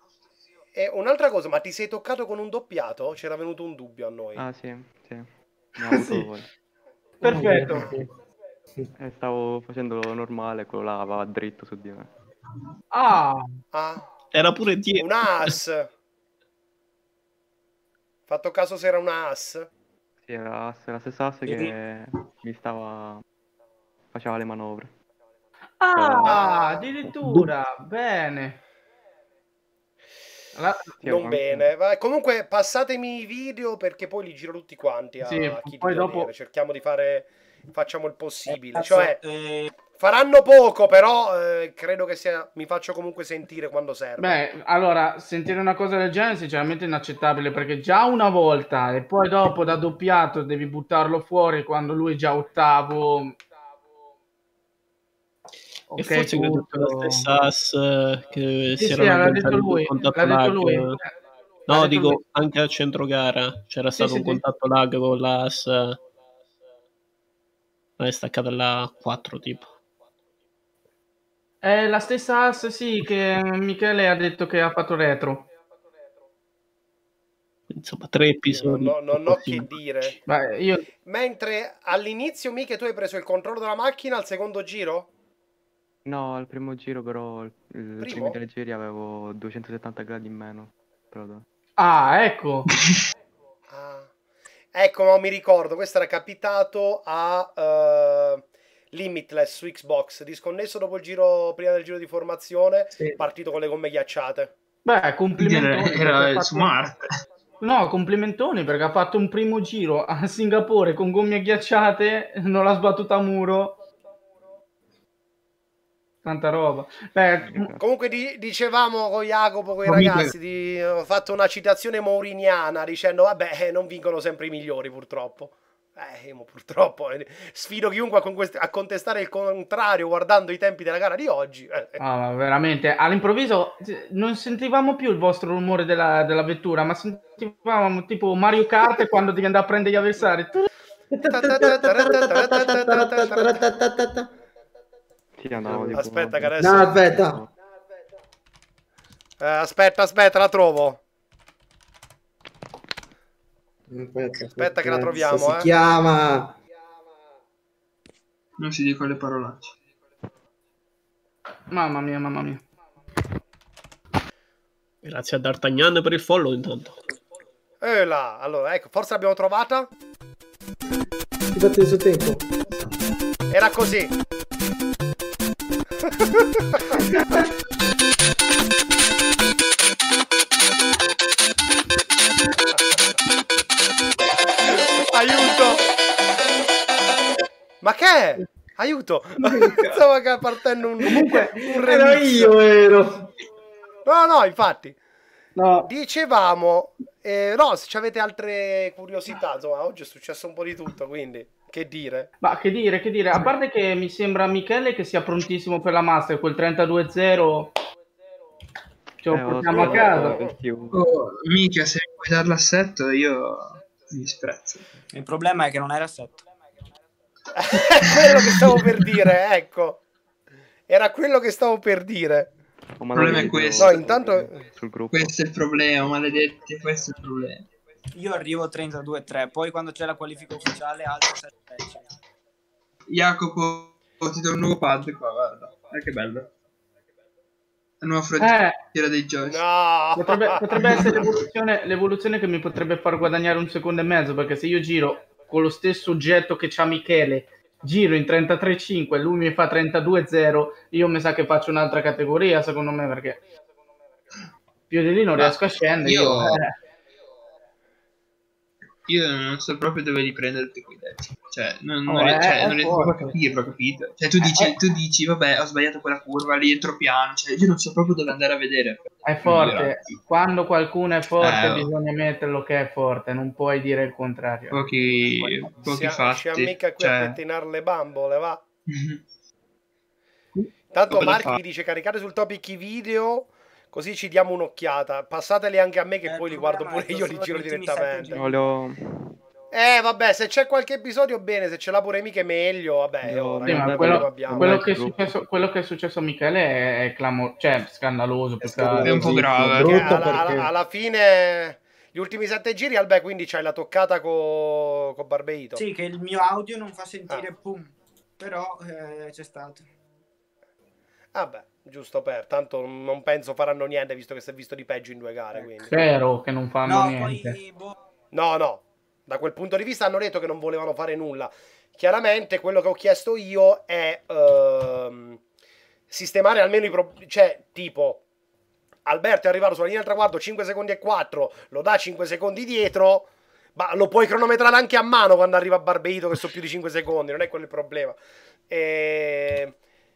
e un'altra cosa, ma ti sei toccato con un doppiato? C'era venuto un dubbio a noi. Ah sì, sì, ho avuto Sì. voglia. perfetto. E stavo facendo normale, quello là va dritto su di me. Ah, Ah, Era pure dietro. un as. Fatto caso se era un as? Sì, era asse- la stessa asse che mi stava... faceva le manovre. ah, addirittura, bene. La- Sì, non bene. Va- Comunque passatemi i video perché poi li giro tutti quanti a, Sì, a chi poi dopo-. Cerchiamo di fare... Facciamo il possibile. Cazzo, Cioè, eh, faranno poco, però eh, credo che sia... Mi faccio comunque sentire quando serve. Beh, allora, sentire una cosa del genere è sinceramente inaccettabile perché già una volta e poi dopo da doppiato devi buttarlo fuori quando lui è già ottavo. E Ok, forse credo che la tutto. stessa AS eh, che Sì, si sì, erano l'ha detto lui, l'ha detto lui. No, dico lui. anche a centro gara c'era Sì, stato sì, un sì. contatto lag con l'AS. eh, Ma è staccata la 4 tipo. È la stessa ass, sì, che Michele ha detto che ha fatto retro. Insomma, tre non, episodi. ho- non ho che dire. Beh, io Mentre all'inizio, mica tu hai preso il controllo della macchina al secondo giro? No, al primo giro però, il- Primo? tre giri avevo 270 gradi in meno. Però, Ah, ecco. Ah. Ecco, ma mi ricordo, questo era capitato a eh, Limitless su Xbox, disconnesso dopo il giro, prima del giro di formazione, Sì. partito con le gomme ghiacciate. Beh, Quindi era, complimentoni. era Marte. No, complimentoni perché ha fatto un primo giro a Singapore con gomme ghiacciate, non l'ha sbattuta a muro. Tanta roba. Beh, Comunque di- dicevamo con Jacopo, con i ragazzi, di, ho fatto una citazione mauriniana dicendo, vabbè, eh, non vincono sempre i migliori purtroppo. Eh, mo purtroppo eh, sfido chiunque a, conquest- a contestare il contrario guardando i tempi della gara di oggi. Eh, eh. ah, veramente, all'improvviso eh, non sentivamo più il vostro rumore della, della vettura, ma sentivamo tipo Mario Kart quando devi andare a prendere gli avversari. Andavo tipo... Aspetta che adesso... No, aspetta. Eh, aspetta, aspetta, la trovo. Aspetta, Aspetta che la troviamo, Si eh. chiama... Non si dicono le parolacce. Mamma mia, mamma mia. Grazie a D'Artagnan per il follow intanto. Eh là, allora, ecco, forse l'abbiamo trovata. Ti fate il suo tempo. Era così. Aiuto! Ma che è? Aiuto! Stava partendo un, Comunque, un Ero io, ero. No, no, infatti. No, Dicevamo, eh, no, se ci avete altre curiosità, insomma, oggi è successo un po' di tutto, quindi che dire. ma che dire, che dire. A parte che mi sembra Michele che sia prontissimo per la Master, quel 32-0. Ce lo Eh, portiamo a casa. Oh, mica, se vuoi dar l'assetto io mi disprezzo. Il problema è che non era assetto. quello che stavo per dire, ecco. Era quello che stavo per dire. Ho Il problema è questo. No, intanto. Questo è il problema, maledetti, questo è il problema. Io arrivo a 32-3, poi quando c'è la qualifica ufficiale alzo 7 decimi. Jacopo, ti do un nuovo pad qua, guarda. Eh, che bello. La nuova Eh, frontiera dei giochi. No! potrebbe, potrebbe essere l'evoluzione, l'evoluzione che mi potrebbe far guadagnare un secondo e mezzo, perché se io giro con lo stesso oggetto che c'ha Michele, giro in 33,5 e lui mi fa 32,0, io mi sa che faccio un'altra categoria, secondo me, perché più di lì non Ma riesco a scendere. io- Io, eh. Io non so proprio dove riprenderti quei decimi. Cioè, non, non Oh, ri- eh, cioè, è non riesco proprio a capirlo, capito? Cioè, tu dici, Eh, tu dici, vabbè, ho sbagliato quella curva, rientro piano. Cioè, io non so proprio dove andare a vedere. È forte. Quando qualcuno è forte, Eh, oh. bisogna metterlo che è forte, non puoi dire il contrario. Pochi, pochi Si, fatti. si ammicca qui a cioè... pettinare le bambole, va. Tanto Marchi dice caricate sul topic i video, così ci diamo un'occhiata. Passateli anche a me che Eh, poi li guardo pure è io, li giro direttamente. Volevo... Eh, vabbè, se c'è qualche episodio bene, se ce l'ha pure mica meglio, vabbè, Sì, ragazzi, ma quello, quello Guarda che è successo, quello che è successo a Michele è, è clamor- cioè scandaloso. altro. È un po' grave. Alla, perché- alla fine, gli ultimi sette giri, Albè, quindi c'hai la toccata con co Barbeito. Sì, che il mio audio non fa sentire Ah. pum. Però eh, c'è stato. Vabbè, giusto per, tanto non penso faranno niente, visto che si è visto di peggio in due gare, quindi. Spero che non fanno No, niente. poi boh, No, no, da quel punto di vista hanno detto che non volevano fare nulla. Chiaramente quello che ho chiesto io è ehm, sistemare almeno i problemi, cioè tipo Alberto è arrivato sulla linea del traguardo 5 secondi e 4, lo dà 5 secondi dietro, ma lo puoi cronometrare anche a mano quando arriva Barbeito che sono più di 5 secondi, non è quello il problema. E...